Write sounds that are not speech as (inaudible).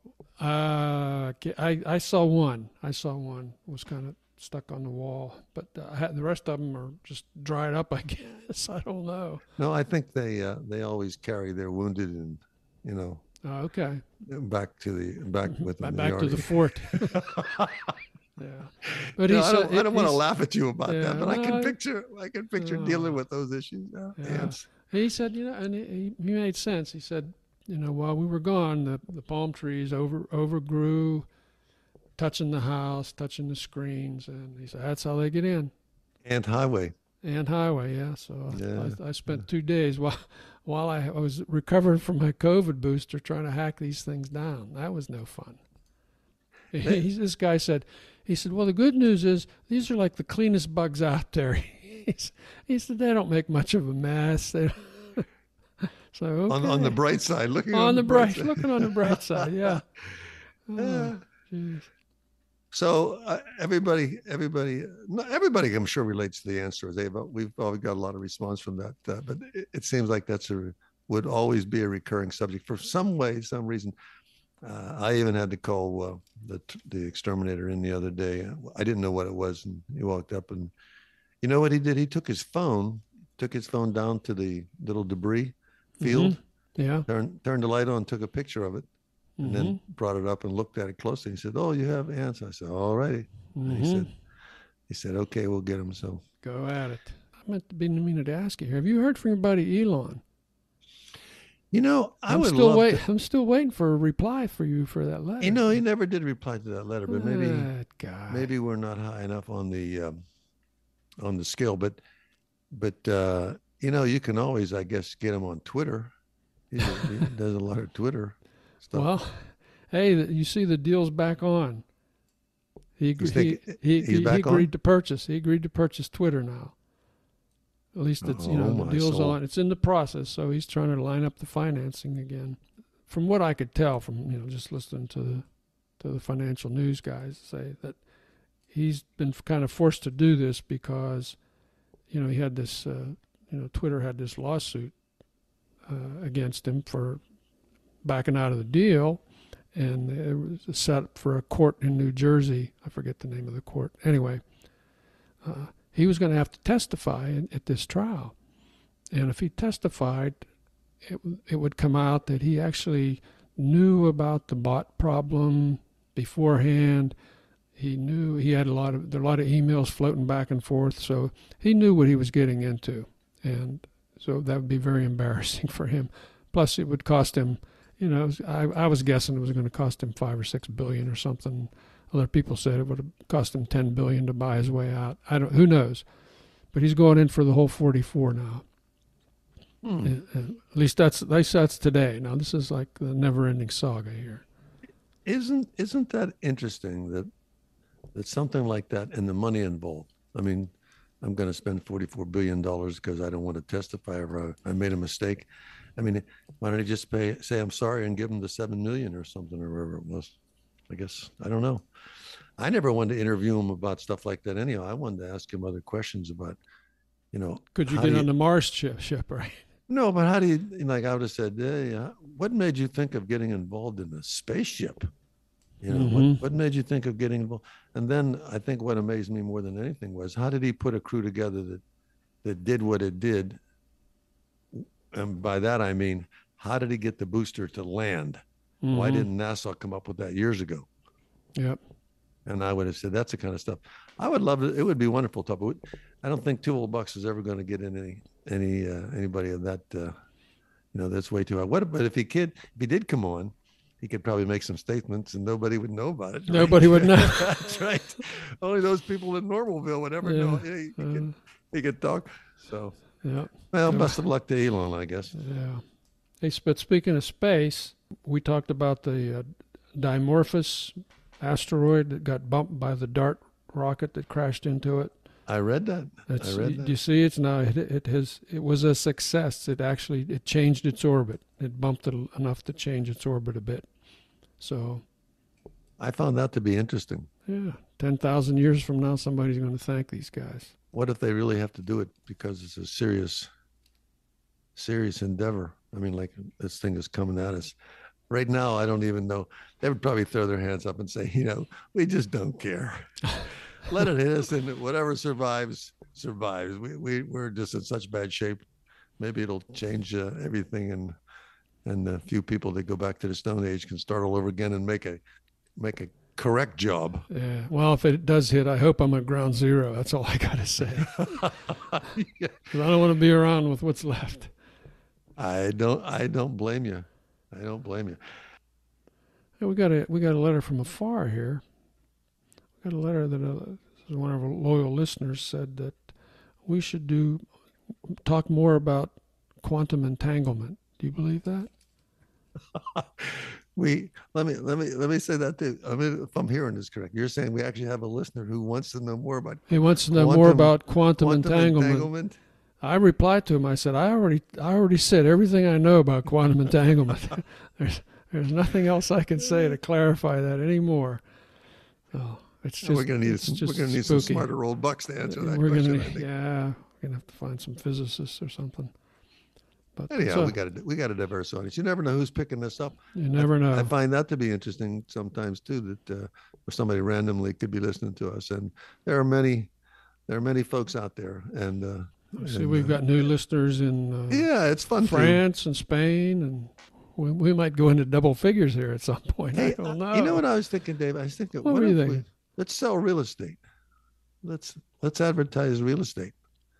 Uh, I I saw one. I saw one it was kind of stuck on the wall, but uh, the rest of them are just dried up. I (laughs) guess I don't know. No, I think they uh, they always carry their wounded and you know Uh, okay, back to the back with them. back, to the fort. (laughs) yeah, but No, I uh, don't, I don't want to laugh at you about Yeah, that, but I can picture I can picture Oh. dealing with those issues. Uh, Yeah. ants. He said, you know, and he, he made sense. He said, you know, while we were gone, the, the palm trees over overgrew, touching the house, touching the screens, and he said that's how they get in. Ant highway. And highway, yeah. So Yeah. I, I spent two days while while I was recovering from my COVID booster trying to hack these things down. That was no fun. (laughs) He, this guy said, he said, well, the good news is these are like the cleanest bugs out there. (laughs) He said they don't make much of a mess. They (laughs) so okay. On on the bright side, looking on the bright, side. looking on the bright side, yeah. Oh, jeez. So uh, everybody, everybody, everybody, I'm sure relates to the answer. They've we've always got a lot of response from that, uh, but it, it seems like that's a would always be a recurring subject for some way, some reason. Uh, I even had to call uh, the the exterminator in the other day. I didn't know what it was, and he walked up and, you know what he did? He took his phone, took his phone down to the little debris field, Mm-hmm. Yeah. turned turned the light on, took a picture of it, and Mhm. then brought it up and looked at it closely. He said, "Oh, you have ants." I said, "All righty." And He said, "He said, okay, we'll get them." So Go at it. I meant to be meaning to ask you. Here. Have you heard from your buddy Elon? you know, I am would still wait. to- I'm still waiting for a reply for you for that letter. You know, he never did reply to that letter, but maybe maybe we're not high enough on the um, on the scale. But but uh, you know, you can always, I guess, get him on Twitter. He does a lot of Twitter stuff. Well, hey, you see the deal's back on. He he, he, he, he back on? agreed to purchase. He agreed to purchase Twitter now. At least it's you Oh, know the deal's soul. on. It's in the process, so he's trying to line up the financing again. From what I could tell, from you know just listening to the to the financial news guys say that he's been kind of forced to do this because you know he had this uh, you know Twitter had this lawsuit uh, against him for backing out of the deal, and it was set up for a court in New Jersey. I forget the name of the court. Anyway, uh, he was going to have to testify in, at this trial, and if he testified, it it would come out that he actually knew about the bot problem beforehand. He knew he had a lot of there a lot of emails floating back and forth, so he knew what he was getting into, and so that would be very (laughs) embarrassing for him. Plus, it would cost him you know, I, I was guessing it was going to cost him five or six billion or something. Other people said it would have cost him ten billion to buy his way out. I don't. Who knows? But he's going in for the whole forty-four now. Hmm. And- and at least that's at least that's today. Now this is like the never-ending saga here. Isn't isn't that interesting that that something like that and the money involved? I mean, I'm going to spend 44 billion dollars because I don't want to testify if I, I made a mistake. I mean, why don't he just pay say I'm sorry and give him the seven million or something or whatever it was? I guess I don't know. I never wanted to interview him about stuff like that. Anyhow, I wanted to ask him other questions about, you know, Could you get do on the Mars ship, ship right? No, but how do you like? I would have said, hey, uh, what made you think of getting involved in a spaceship? You know, Mhm. what, what made you think of getting involved? And then I think what amazed me more than anything was how did he put a crew together that that did what it did? And by that I mean, how did he get the booster to land? Why Mhm. didn't NASA come up with that years ago? Yep. And I would have said that's the kind of stuff I would love it. It would be wonderful to talk. I don't think two old bucks is ever going to get in any any uh, anybody of that. Uh, you know, that's way too high. What? But if he could, if he did come on, he could probably make some statements, and nobody would know about it. right? Nobody would know. (laughs) that's right. Only those people in Normalville would ever know. Yeah. Yeah, he, he Uh, could, he could talk. So, yep. well, Yeah. best of luck to Elon, I guess. Yeah. Hey, but speaking of space, we talked about the uh, Dimorphos asteroid that got bumped by the DART rocket that crashed into it. I read that. That's, I read you, that. you see, it's now it, it has it was a success. It actually it changed its orbit. It bumped it enough to change its orbit a bit. So I found that to be interesting. yeah, ten thousand years from now, somebody's going to thank these guys. What if they really have to do it because it's a serious, serious endeavor? I mean, like this thing is coming at us. Right now, I don't even know. They would probably throw their hands up and say, you know, we just don't care. (laughs) Let it hit us, and whatever survives, survives. We, we, we're just in such bad shape. Maybe it'll change uh, everything, and and the few people that go back to the Stone Age can start all over again and make a make a correct job. Yeah. Well, if it does hit, I hope I'm at ground zero. That's all I got to say. (laughs) Yeah. I don't want to be around with what's left. I don't I don't blame you. I don't blame you. Hey, we got a we got a letter from afar here. We got a letter that uh, this is one of our loyal listeners said that we should do talk more about quantum entanglement. Do you believe that? (laughs) We let me let me let me say that too. I mean, if I'm hearing this correct, you're saying we actually have a listener who wants to know more about He wants to know more Quantum- about quantum, quantum entanglement. entanglement. I replied to him. I said, I already I already said everything I know about quantum entanglement. (laughs) there's there's nothing else I can say to clarify that anymore. Oh, it's just we're gonna need some, we're gonna need some smarter old bucks to answer uh, that we're question. gonna yeah we're gonna have to find some physicists or something But Anyhow, so we got to we got a diverse audience. You never know who's picking this up. you never know. I find that to be interesting sometimes too. That uh, somebody randomly could be listening to us, and there are many, there are many folks out there, and uh, See, and, we've uh, got new listeners in uh, yeah, it's fun. France and Spain, and we, we might go into double figures here at some (laughs) point. I Hey, know. you know what I was thinking, Dave? I was thinking, What what, were you if we let's sell real estate. Let's let's advertise real estate.